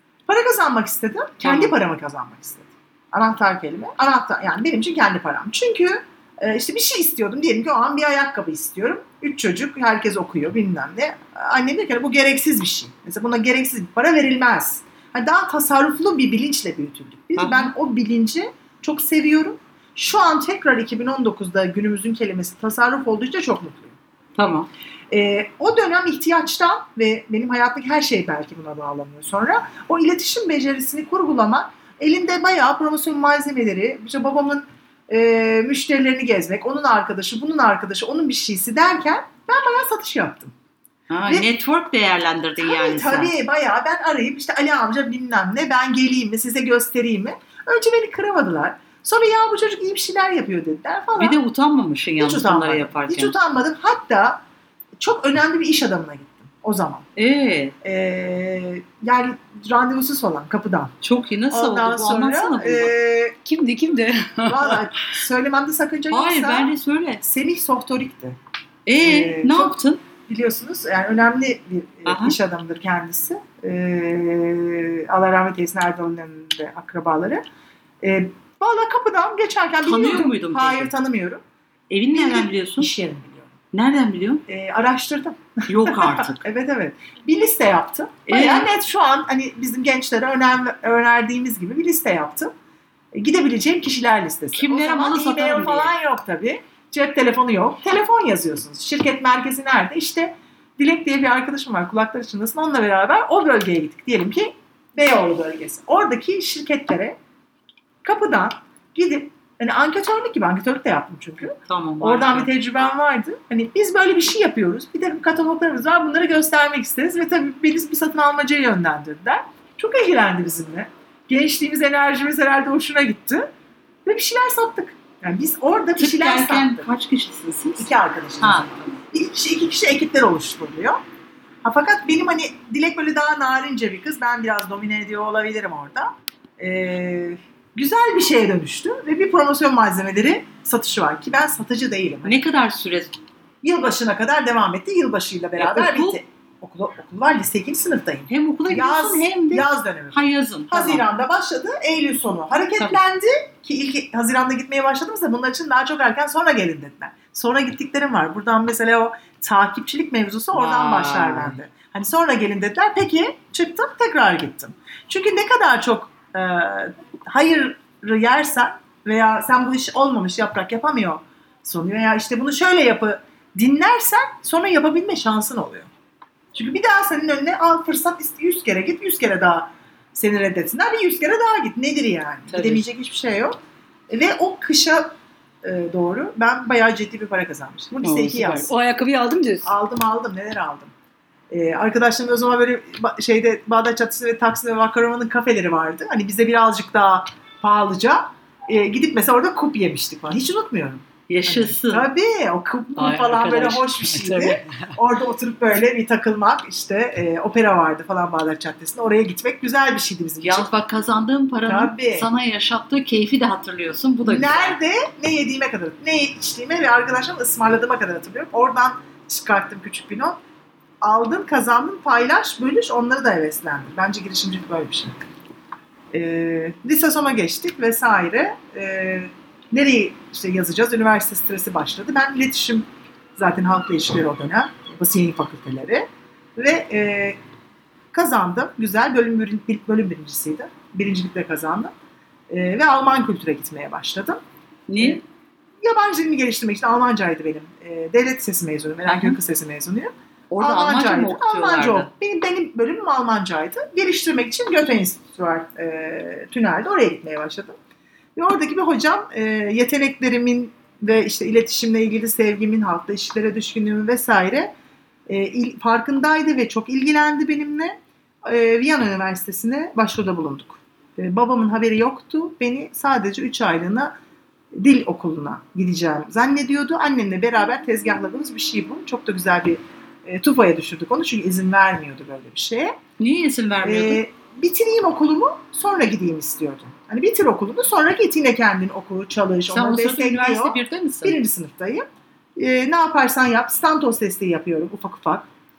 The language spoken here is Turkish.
Para kazanmak istedim. Kendi Tamam. paramı kazanmak istedim. Anahtar kelime. Anahtar yani benim için kendi param. Çünkü e, işte bir şey istiyordum. Diyelim ki o an bir ayakkabı istiyorum. Üç çocuk herkes okuyor bilmem ne. Annem diyor ki bu gereksiz bir şey. Mesela buna gereksiz bir para verilmez. Hani daha tasarruflu bir bilinçle büyütüldük. Biz, Aha. ben o bilinci çok seviyorum. Şu an tekrar 2019'da günümüzün kelimesi tasarruf olduğu için çok mutluyum. Tamam. Ee, o dönem ihtiyaçtan ve benim hayattaki her şey belki buna bağlanıyor sonra. O iletişim becerisini kurgulamak, elinde bayağı promosyon malzemeleri, işte babamın e, müşterilerini gezmek, onun arkadaşı, bunun arkadaşı, onun bir şeysi derken ben bayağı satış yaptım. Ha, Ve- network değerlendirdin Tabii yani sen. tabii bayağı ben arayıp işte Ali amca bilmem ne ben geleyim mi size göstereyim mi? Önce beni kıramadılar. Sonra ya bu çocuk iyi bir şeyler yapıyor dediler falan. Bir de utanmamışsın Hiç yalnız bunları utanmadım. yaparken. Hiç utanmadım. Hatta çok önemli bir iş adamına gittim o zaman. Ee, Ee, yani randevusuz falan kapıdan. çok iyi. Nasıl Ondan oldu bu? Anlatsana sonra bunu. e, Kimdi kimdi? valla söylememde sakınca yoksa Hayır ben de söyle. Semih Sohtorik'ti. Ee, Ee, ne çok- yaptın? Biliyorsunuz yani önemli bir e, Aha. iş adamıdır kendisi. Ee, Allah rahmet eylesin de akrabaları. Ee, valla kapıdan geçerken Tanıyor biliyordum. muydun peki? Hayır tanımıyorum. Evini nereden Bildiğin biliyorsun? İş yerini biliyorum. Nereden biliyorsun? Ee, araştırdım. Yok artık. Evet evet. Bir liste yaptım. Bayağı Ee? net şu an hani bizim gençlere önem, önerdiğimiz gibi bir liste yaptım. E, Gidebileceğim kişiler listesi. Kimlere o zaman malı satarım e-mail falan yok tabii. Cep telefonu yok. Telefon yazıyorsunuz. Şirket merkezi nerede? İşte Dilek diye bir arkadaşım var. Kulakları çınlasın. Onunla beraber o bölgeye gittik. Diyelim ki Beyoğlu bölgesi. Oradaki şirketlere kapıdan gidip hani anketörlük gibi anketörlük de yaptım çünkü. Tamam. Oradan harika. bir tecrübem vardı. Hani biz böyle bir şey yapıyoruz. Bir takım kataloglarımız var. Bunları göstermek isteriz. Ve tabii beni bir satın almacıya yönlendirdiler. Çok ilgilendi bizimle. Gençliğimiz, enerjimiz herhalde hoşuna gitti. Ve bir şeyler sattık. Yani biz orada bir şeyler sattık. kaç kişisiniz siz? İki arkadaşımız. Ha. İki kişi, iki kişi ekipler oluşturuluyor. Ha, fakat benim hani Dilek böyle daha narince bir kız. Ben biraz domine ediyor olabilirim orada. Ee, güzel bir şeye dönüştü. Ve bir promosyon malzemeleri satışı var. Ki ben satıcı değilim. Ne kadar süre? Yılbaşına kadar devam etti. Yılbaşıyla beraber E, okul? bitti. Okul, okul var. Lise 2. sınıftayım. Hem okula Yaz, gidiyorsun hem de yaz dönemi. ha yazın. Tamam. Haziran'da başladı. Eylül sonu hareketlendi. Ki ilk Haziran'da gitmeye başladığımızda bunlar için daha çok erken sonra gelin dediler. Sonra gittiklerim var. Buradan mesela o takipçilik mevzusu oradan Vay. başlar bende. Hani sonra gelin dediler. Peki çıktım tekrar gittim. Çünkü ne kadar çok e, hayırı yersen veya sen bu iş olmamış yaprak yapamıyor sonu veya işte bunu şöyle yapı dinlersen sonra yapabilme şansın oluyor. Çünkü bir daha senin önüne al fırsat iste 100 kere git 100 kere daha seni reddetsinler bir 100 kere daha git. Nedir yani? Tabii. Gidemeyecek hiçbir şey yok. Ve o kışa e, doğru ben bayağı ciddi bir para kazanmıştım. Bu lise Oo, 2 süper. yaz. O ayakkabıyı aldım diyorsun. Aldım aldım neler aldım. Ee, arkadaşlarım o zaman böyle şeyde Bağdat Caddesi ve Taksim ve Vakarova'nın kafeleri vardı. Hani bize birazcık daha pahalıca e, gidip mesela orada kup yemiştik falan. Hiç unutmuyorum. Yaşasın. Tabii o Ay, falan böyle arkadaş. hoş bir şeydi. Orada oturup böyle bir takılmak işte e, opera vardı falan Bağdat Caddesi'nde. Oraya gitmek güzel bir şeydi bizim için. Yalnız bak kazandığın paranın Tabii. sana yaşattığı keyfi de hatırlıyorsun. Bu da güzel. Nerede ne yediğime kadar, ne içtiğime ve arkadaşlarım ısmarladığıma kadar hatırlıyorum. Oradan çıkarttım küçük bir not. Aldın, kazandın, paylaş, bölüş, onları da heveslendir. Bence girişimcilik böyle bir şey. Ee, lise sona geçtik vesaire. Ee, nereye işte yazacağız? Üniversite stresi başladı. Ben iletişim zaten halkla ilişkileri o dönem. Basın yayın fakülteleri. Ve e, kazandım. Güzel. Bölüm, birin- bölüm birincisiydi. Birincilikle kazandım. Ee, ve Alman kültüre gitmeye başladım. Niye? Yabancı dilimi geliştirmek için Almancaydı benim. Ee, devlet lisesi mezunuyum. Eren. Kökü Lisesi mezunuyum. Orada Almanca mı? Almanca. Benim, benim bölümüm Almancaydı. Geliştirmek için Goethe Enstitüsü var e, tünelde. Oraya gitmeye başladım. Ve oradaki bir hocam e, yeteneklerimin ve işte iletişimle ilgili sevgimin, halkla ilişkilere düşkünlüğümün vesaire e, il, farkındaydı ve çok ilgilendi benimle. E, Viyana Üniversitesi'ne başvuruda bulunduk. E, babamın haberi yoktu. Beni sadece 3 aylığına dil okuluna gideceğim zannediyordu. Annemle beraber tezgahladığımız bir şey bu. Çok da güzel bir e, tufaya düşürdük onu çünkü izin vermiyordu böyle bir şeye. Niye izin vermiyordun? E, bitireyim okulumu sonra gideyim istiyordum. Hani bitir okulunu sonra git yine kendin oku, çalış, Sen onları o sırada destekliyor. üniversite birde misin? Birinci sınıftayım. Ee, ne yaparsan yap. Stantos desteği yapıyorum ufak ufak.